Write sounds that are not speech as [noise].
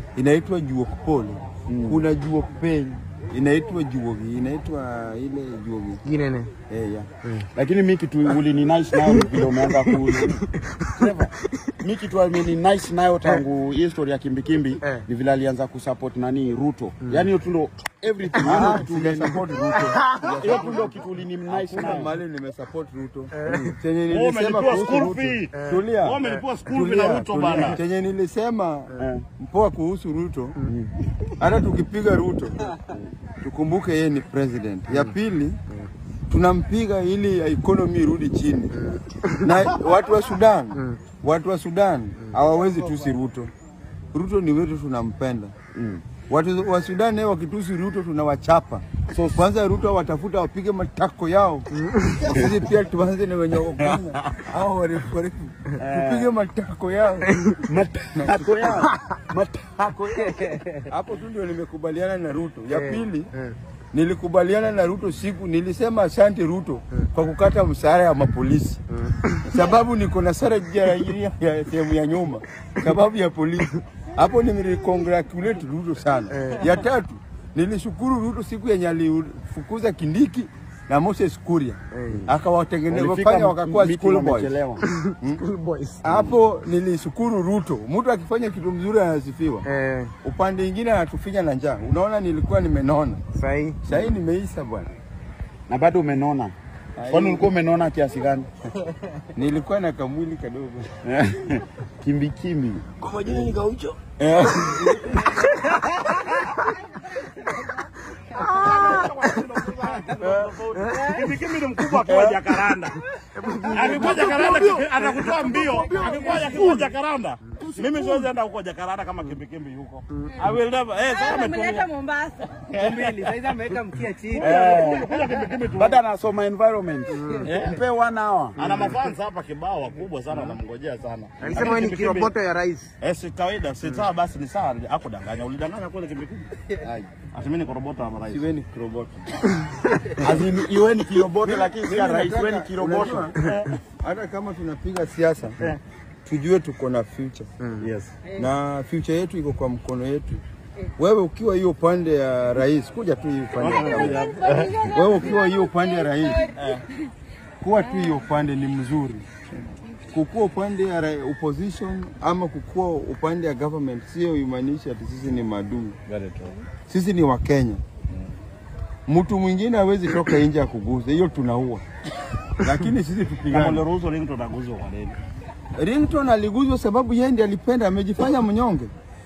inaitwa Juok mm. kuna Juok Peny inaitwa Juogi, inaitwa ile Juogi Ginene. eh, ya lakini mimi kitu ulini nice nayo vile umeanza ku Trevor, mimi kitu alini nice nayo tangu hii story ya kimbikimbi Eh. ni vile alianza kusupport nani Ruto. Yani hiyo tu ndo everything. [laughs] [laughs] Kitu ulini support Ruto. Hiyo tu kitu ulinimnice nayo. mahali nimesupport Ruto chenye nilisema umelipiwa kuhusu school fee. Tulia. Wao wamelipa school fee na Ruto bana. Chenye nilisema Eh. mpoa kuhusu Ruto, hata tukipiga Ruto tukumbuke yeye ni president. Ya pili tunampiga ili economy irudi chini, na watu wa Sudan, watu wa Sudan hawawezi tusi Ruto. Ruto ni wetu, tunampenda. Watu wa Sudan naye wakitusi Ruto tunawachapa. So kwanza Ruto watafuta wapige matako yao, sisi pia tuanze na wenye wako Kenya hao warefu warefu, tupige matako yao Matako yao. Matako hapo tu ndio nimekubaliana na Ruto. Ya pili nilikubaliana na Ruto siku nilisema asante Ruto kwa kukata msara ya mapolisi, sababu niko na sara ya ya sehemu ya nyuma, sababu ya polisi. Hapo nimerecongratulate Ruto sana. eh. Ya tatu nilishukuru Ruto siku yenye alifukuza Kindiki na Moses Kuria akawatengeneza Walifika wafanya wakakuwa school boys. wamechelewa. School boys. Hapo nilishukuru Ruto. Mtu akifanya kitu mzuri anasifiwa Eh, upande ingine anatufinya na njaa. Unaona, nilikuwa nimenona, sahi. sahii nimeisa bwana. Na bado umenona. Kwani ulikuwa umenona kiasi gani? [laughs] Nilikuwa na kamwili kadogo. [laughs] kimbi kimbi. Kwa majina ni Gaucho. Kimbikimbi ni mkubwa akiwa Jakaranda. Akikuwa Jakaranda atakutoa mbio. Akikuwa Jakaranda. Mimi siwezi enda huko Jakarta kama kimbikimbi yuko. I will never. Eh, sasa Ameleta ametumia. Mombasa. Kuja kimbi tu. Baada anasoma environment. Mpe one hour. Ana mafans hapa kibao wakubwa sana wanamngojea sana. Anasema wewe ni kiroboto ya rais. Eh, si kawaida, si sawa basi ni sawa. Hakudanganya. Ulidanganya kweli kimbikimbi? Ai, Ati mimi ni kiroboto ama rais. siweni kiroboto. [laughs] Asimi iwe ni kiroboto lakini si rais, iwe ni kiroboto. Hata kama tunapiga siasa tujue tuko na future mm. Yes. na future yetu iko kwa mkono yetu. Wewe ukiwa hiyo upande ya rais, kuja tu hiyo upande ya rais. Wewe ukiwa hiyo upande ya rais, kuwa tu hiyo upande ni mzuri. kukua upande ya opposition ama kukua upande ya government sio imanishi ati sisi ni maduu, Sisi ni Wakenya. Mtu mwingine hawezi toka nje ya kuguza, hiyo tunaua. Lakini sisi Kama tupigane. Ringtone aliguzwa sababu yeye ndiye alipenda, amejifanya mnyonge.